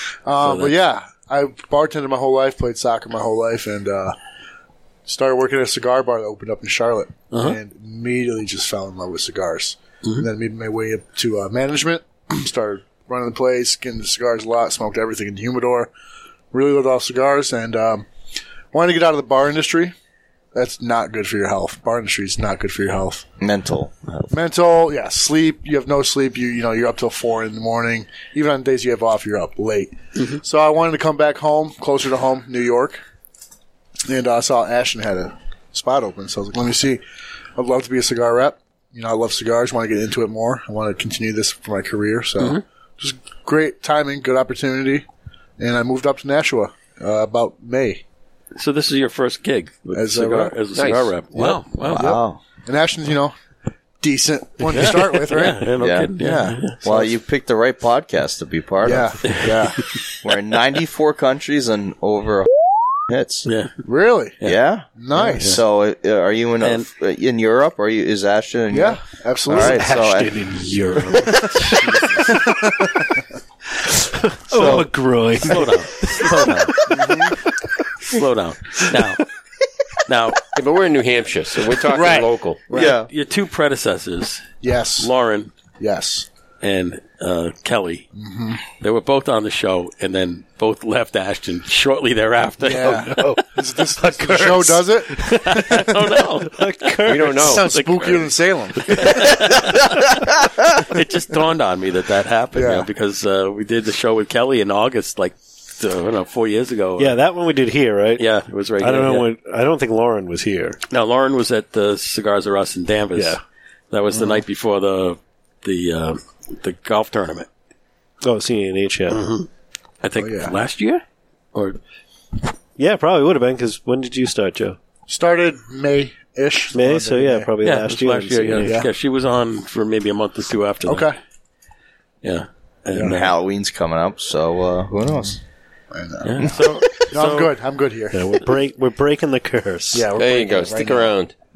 Um, but yeah, I bartended my whole life, played soccer my whole life, and uh, started working at a cigar bar that opened up in Charlotte, and immediately just fell in love with cigars. And then made my way up to uh, management, started running the place, getting the cigars a lot, smoked everything in the humidor, really lived off cigars, and um, wanted to get out of the bar industry. That's not good for your health. Bar industry is not good for your health Mental. mental yeah sleep you have no sleep you you know you're up till four in the morning even on days you have off you're up late Mm-hmm. so i wanted to come back home closer to home new york and i saw ashton had a spot open so i was like let me see i'd love to be a cigar rep you know i love cigars want to get into it more i want to continue this for my career so Mm-hmm. just great timing good opportunity and i moved up to nashua uh, about may So this is your first gig with As a cigar, rep. as a cigar Nice. rep. Wow. Wow. Wow. and ashton's you know decent one to start with right Yeah, no Yeah. kidding. Yeah. yeah. Well, you picked the right podcast to be part yeah, of. yeah. We're in 94 countries and over hits. Yeah. Yeah. really nice So, uh, are you in a- And- uh, in Europe? Are you is Ashton? In Yeah, Europe? All absolutely. right. So, Ashton in Europe. oh, a groin. Slow down. Slow down. Slow down. Now, now, Yeah, but we're in New Hampshire, so we're talking Right. local. yeah. your two predecessors, yes, Lauren yes. and uh, Kelly. Mm-hmm. They were both on the show, and then both left Ashton shortly thereafter. Yeah. Oh, Is this, this- the show does it? oh no! We don't know. Sounds spookier than Salem. it just dawned on me that that happened Yeah. you know, because uh, we did the show with Kelly in August, like uh, I don't know, four years ago. Yeah, that one we did here, right? yeah, it was right. I don't here, know yeah. when. I don't think Lauren was here. Now Lauren was at the Cigars R Us in Danvers. Yeah. that was Mm. the night before the the uh, the golf tournament. Oh, CNH, yeah. I think Oh, yeah. last year or Yeah, probably would have been because when did you start, Joe? Started May ish. May. So yeah, probably yeah, last it year. was last year. Yeah. Yeah. Yeah, she was on for maybe a month or two after. that. Okay. Yeah. And, And uh, Halloween's coming up, so uh, who knows? I know. yeah, so, No, I'm good. I'm good here. Yeah, we're break. We're breaking the curse. Yeah, we're There you breaking go. it right Stick now. around.